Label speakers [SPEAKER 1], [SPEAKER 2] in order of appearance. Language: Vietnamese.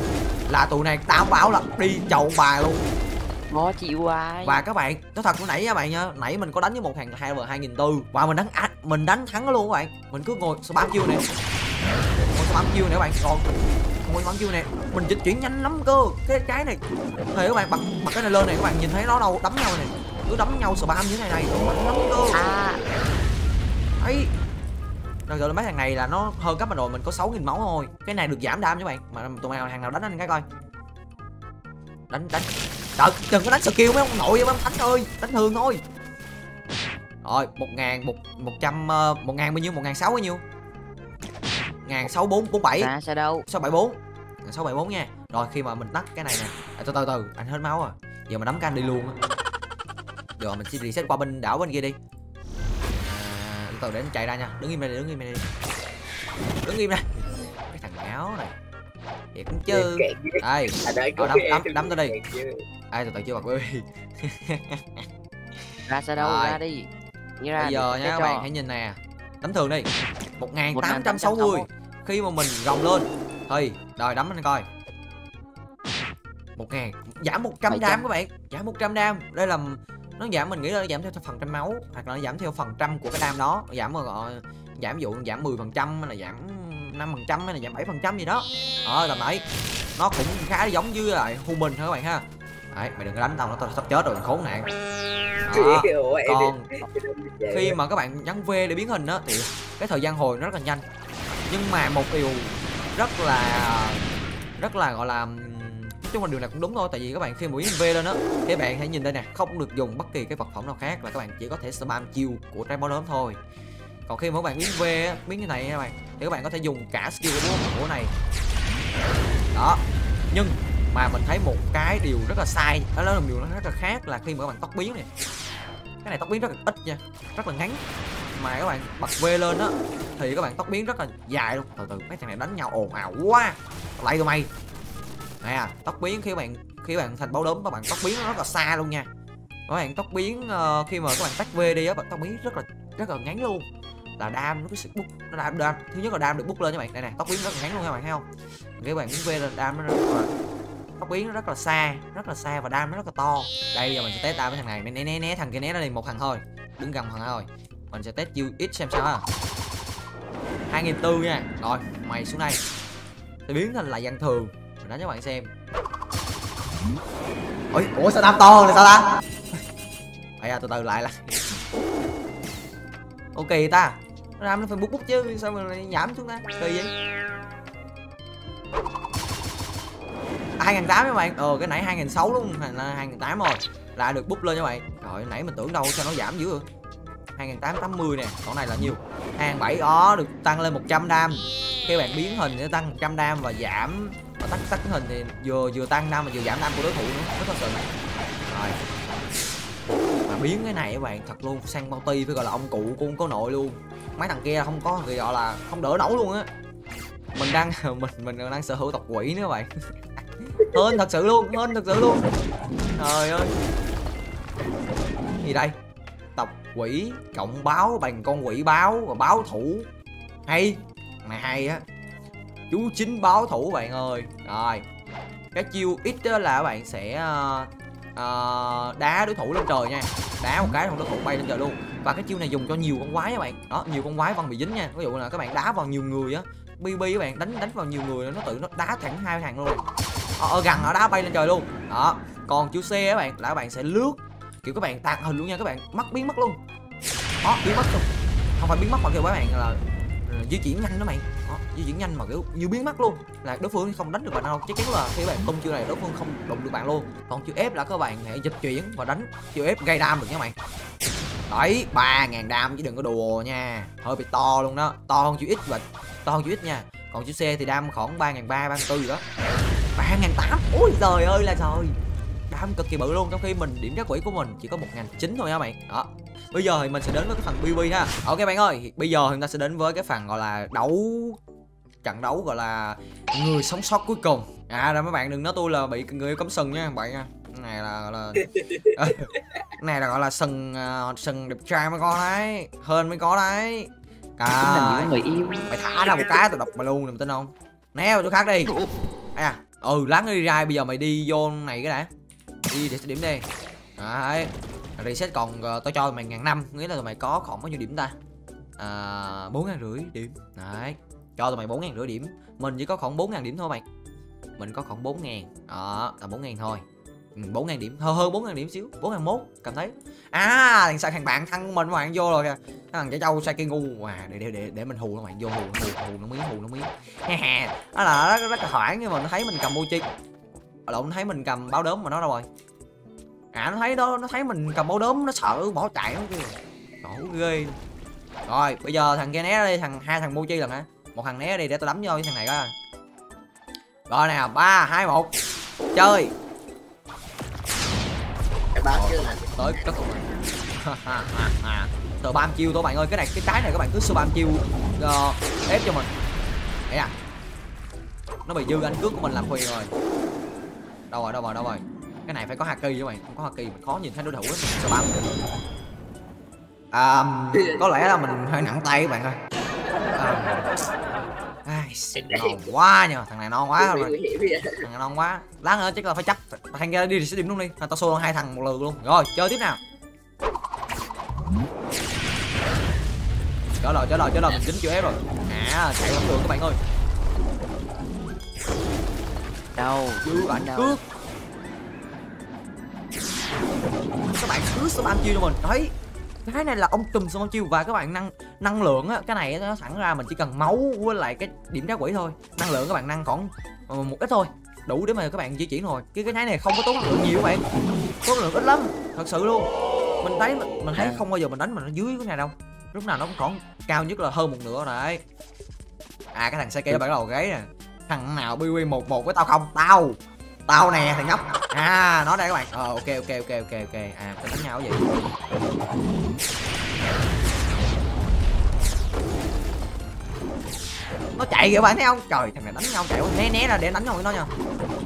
[SPEAKER 1] Là tụi này tao bảo là đi chậu bà luôn
[SPEAKER 2] khó chịu quá
[SPEAKER 1] và các bạn nói thật của nãy nha bạn nha nãy mình có đánh với một thằng hai vợ hai nghìn tư. Và mình đánh à, mình đánh thắng luôn các bạn. Mình cứ ngồi bám chiêu này ngồi bám chiêu này các bạn. Còn ngồi bám chiêu này mình dịch chuyển nhanh lắm cơ cái cái này. Thì các bạn bật bật cái này lên này các bạn nhìn thấy nó đâu đấm nhau này cứ đấm nhau bám như thế này này mạnh lắm cơ.
[SPEAKER 2] À.
[SPEAKER 1] Ấy. Rồi rồi mấy thằng này là nó hơn cấp mình rồi mình có 6 nghìn máu thôi. Cái này được giảm đam các bạn. Mà tụi mày thằng nào đánh anh cái coi. Đánh đánh Trời, đừng có đánh skill mấy ông nội mấy ông thánh ơi đánh thường thôi. Rồi một ngàn một một trăm ờ, một ngàn bao nhiêu? Một ngàn sáu bao nhiêu? Ngàn sáu bốn bốn bảy.
[SPEAKER 2] Sao đâu?
[SPEAKER 1] Sáu bảy bốn. Sáu bảy bốn nha. Rồi khi mà mình tắt cái này nè. À, từ từ từ anh hết máu à giờ mình đấm can đi luôn á. Giờ mình sẽ reset qua bên đảo bên kia đi. À, từ từ để anh chạy ra nha. Đứng im đây đứng im đây đứng im đây. Cái thằng áo này thiệt cũng chứ đây
[SPEAKER 3] có
[SPEAKER 1] đấm- đấm- đấm tới đây.
[SPEAKER 3] chứ.
[SPEAKER 1] ai từ từ chưa bật baby
[SPEAKER 2] ra sao đâu
[SPEAKER 1] Rồi.
[SPEAKER 2] ra đi. Đi ra
[SPEAKER 1] bây giờ nha các bạn hãy nhìn nè. Đánh thường đi. 1860
[SPEAKER 2] 1860.
[SPEAKER 1] khi mà mình gồng lên. Thì rồi đấm anh coi. Một ngàn giảm 100
[SPEAKER 2] 700.
[SPEAKER 1] đam các bạn. Giảm 100 đam. Đây là nó giảm mình nghĩ là nó giảm theo phần trăm máu hoặc là nó giảm theo phần trăm của cái đam đó. Giảm mà gọi giảm dụ giảm 10 phần trăm hay là giảm 5 phần trăm hay là giảm 7 phần trăm gì đó. Ờ tầm đấy. Nó cũng khá giống với lại human thôi các bạn ha. Đấy mày đừng có đánh tao nó tao sắp chết rồi khốn nạn. Đó. Còn khi mà các bạn nhấn V để biến hình á thì cái thời gian hồi nó rất là nhanh. Nhưng mà một điều rất là rất là gọi là nói chung là điều này cũng đúng thôi. Tại vì các bạn khi mà biến V lên á thì các bạn hãy nhìn đây nè không được dùng bất kỳ cái vật phẩm nào khác là các bạn chỉ có thể spam chiêu của trái bóng lớn thôi còn khi mà các bạn biến V á, biến như này nha các bạn thì các bạn có thể dùng cả skill của của này. Đó nhưng mà mình thấy một cái điều rất là sai đó là một điều nó rất là khác là khi mà các bạn tóc biến này. Cái này tóc biến rất là ít nha rất là ngắn. Mà các bạn bật V lên á thì các bạn tóc biến rất là dài luôn. Từ từ mấy thằng này đánh nhau ồn ào quá. Lại tụi mày. Nè tóc biến khi các bạn khi các bạn thành báo đốm các bạn tóc biến nó rất là xa luôn nha. Các bạn tóc biến uh, khi mà các bạn tách V đi á bạn tóc biến rất là rất là ngắn luôn là đam nó cứ sự bút nó đam đam thứ nhất là đam được bút lên các bạn. Đây này tóc biến rất là ngắn luôn các bạn thấy không? Các bạn muốn về là đam nó rất là tóc biến nó rất là xa rất là xa và đam nó rất là to. Đây giờ mình sẽ test đam với thằng này. Né né né, thằng kia né nó đi một thằng thôi. Đứng gần thằng thôi. Mình sẽ test chiêu ít xem sao ha. Hai nghìn tư nha. Rồi mày xuống đây. Tôi biến thành là dân thường. Mình đánh cho bạn xem. Ôi ủa sao đam to này sao ta? Bây à từ từ lại là ok ta nó nó phải bút bút chứ, sao mà lại giảm xuống ta? Kỳ vậy? hai nghìn tám các bạn. Ờ cái nãy hai nghìn sáu luôn không? Là hai nghìn tám rồi. Lại được bút lên các bạn. Rồi nãy mình tưởng đâu sao nó giảm dữ rồi 2880 nè, Con này là nhiêu 2700 đó được tăng lên 100 đam. Khi bạn biến hình sẽ tăng 100 đam và giảm, và tắt tắt hình thì vừa vừa tăng đam mà vừa giảm đam của đối thủ nữa. Rất thật sự rồi mà biến cái này các bạn, thật luôn, sang multi phải gọi là ông cụ của ông có nội luôn. Mấy thằng kia không có, thì gọi là không đỡ nổi luôn á. Mình đang mình mình đang sở hữu tộc quỷ nữa các bạn. Hên thật sự luôn, hên thật sự luôn. Trời ơi. Gì đây? Tộc quỷ, cộng báo, bằng con quỷ báo và báo thủ. Hay mà hay á. Chú chính báo thủ bạn ơi. Rồi, cái chiêu ít đó là bạn sẽ ờ, uh, đá đối thủ lên trời nha. Đá một cái không đối thủ bay lên trời luôn. Và cái chiêu này dùng cho nhiều con quái các bạn. Đó nhiều con quái vẫn bị dính nha. Ví dụ là các bạn đá vào nhiều người á bb các bạn đánh đánh vào nhiều người nó tự nó đá thẳng hai thằng luôn ở, ở ờ, ờ, gần ở đá bay lên trời luôn. Đó còn chiêu c các bạn là các bạn sẽ lướt kiểu các bạn tạt hình luôn nha các bạn. Mất biến mất luôn. Đó biến mất luôn. Không phải biến mất mà kêu các bạn là Ờ, di chuyển nhanh đó mày. Đó, di chuyển nhanh mà kiểu như biến mất luôn. Là đối phương không đánh được bạn đâu. Chắc chắn là khi bạn tung chiêu này đối phương không đụng được bạn luôn. Còn chiêu ép là các bạn hãy dịch chuyển và đánh chiêu ép gây đam được nha mày. Đấy ba ngàn đam chứ đừng có đùa nha. Hơi bị to luôn đó. To hơn chiêu ít và to hơn chiêu ít nha. Còn chiêu c thì đam khoảng ba ngàn ba ba tư gì đó. Ba ngàn tám. Ôi trời ơi là trời đam cực kỳ bự luôn trong khi mình điểm giác quỷ của mình chỉ có một ngàn chín thôi nha bạn đó. Bây giờ thì mình sẽ đến với cái phần bb ha. Ok bạn ơi bây giờ chúng ta sẽ đến với cái phần gọi là đấu trận đấu gọi là người sống sót cuối cùng. À rồi mấy bạn đừng nói tôi là bị người yêu cấm sừng nha bạn nha. Này là là này là gọi là sừng uh, sừng đẹp trai mới có đấy hơn mới có đấy.
[SPEAKER 2] Những người yêu.
[SPEAKER 1] Mày thả ra một cái tao đập mày luôn mày tin không né vào chỗ khác đi. À ừ láng đi ra bây giờ mày đi vô này cái đã đi để điểm đi đấy reset còn uh, tao cho mày ngàn năm nghĩa là tụi mày có khoảng bao nhiêu điểm ta? À bốn ngàn rưỡi điểm. Đấy cho tụi mày bốn ngàn rưỡi điểm. Mình chỉ có khoảng bốn ngàn điểm thôi mày. Mình có khoảng bốn ngàn. Đó là bốn ngàn thôi. Ừ, bốn ngàn điểm. Hơn hơn bốn ngàn điểm xíu. Bốn ngàn mốt cảm thấy. À thằng sao thằng bạn thân của mình các bạn vô rồi kìa. Thằng trẻ trâu sai kia ngu. À để để để để mình hù nó bạn vô hù hù hù nó miếng hù nó miếng. Đó là rất, rất là hoảng nhưng mà nó thấy mình cầm mochi lộn thấy mình cầm báo đốm mà nó đâu rồi? À nó thấy đó nó thấy mình cầm báo đốm nó sợ bỏ chạy nó kêu khổ ghê. Rồi bây giờ thằng kia né đi thằng hai thằng mochi lần hả một thằng né đi để tao đấm vô với thằng này coi. Rồi nào ba hai một. Chơi. Tới kết thúc tờ bam chiêu thôi bạn ơi cái này cái trái này các bạn cứ sơ bam chiêu uh, ép cho mình. Đấy à? Nó bị dư anh cước của mình làm phiền rồi đâu rồi đâu rồi đâu rồi. Cái này phải có haki chứ mày. Không có haki mình khó nhìn thấy đối thủ lắm sơ bam à, có lẽ là mình hơi nặng tay các bạn ơi. À, ai, non quá nhờ. Thằng này non quá rồi thằng này non quá. Lát nữa chắc là phải chấp. Thằng kia đi sẽ điểm luôn đi. Thằng tao xô hai thằng một lượt luôn. Rồi chơi tiếp nào. Trở lại trở lại trở lại mình dính chữ ép rồi. À chạy không được các bạn ơi
[SPEAKER 2] đâu
[SPEAKER 1] dư ảnh
[SPEAKER 2] đâu.
[SPEAKER 1] cước các bạn cứ spam chiêu cho mình. Đấy. Cái này là ông tùm spam chiêu và các bạn năng năng lượng á cái này nó sẵn ra mình chỉ cần máu với lại cái điểm đá quỷ thôi. Năng lượng các bạn năng khoảng ờ, một ít thôi. Đủ để mà các bạn di chuyển rồi cái cái thái này không có tốn năng lượng nhiều các bạn. Tốn năng lượng ít lắm thật sự luôn. Mình thấy mình, mình thấy không bao giờ mình đánh mà nó dưới cái này đâu. Lúc nào nó cũng còn cao nhất là hơn một nửa đấy. À cái thằng xe kia bắt đầu gáy nè thằng nào bq một một với tao không? Tao. Tao nè, thằng nhóc. À nó đây các bạn. Ờ ok ok ok ok ok. À tao đánh nhau vậy nó chạy kìa bạn, thấy không? Trời, thằng này đánh nhau chạy quá. né né ra để đánh nhau với nó nha.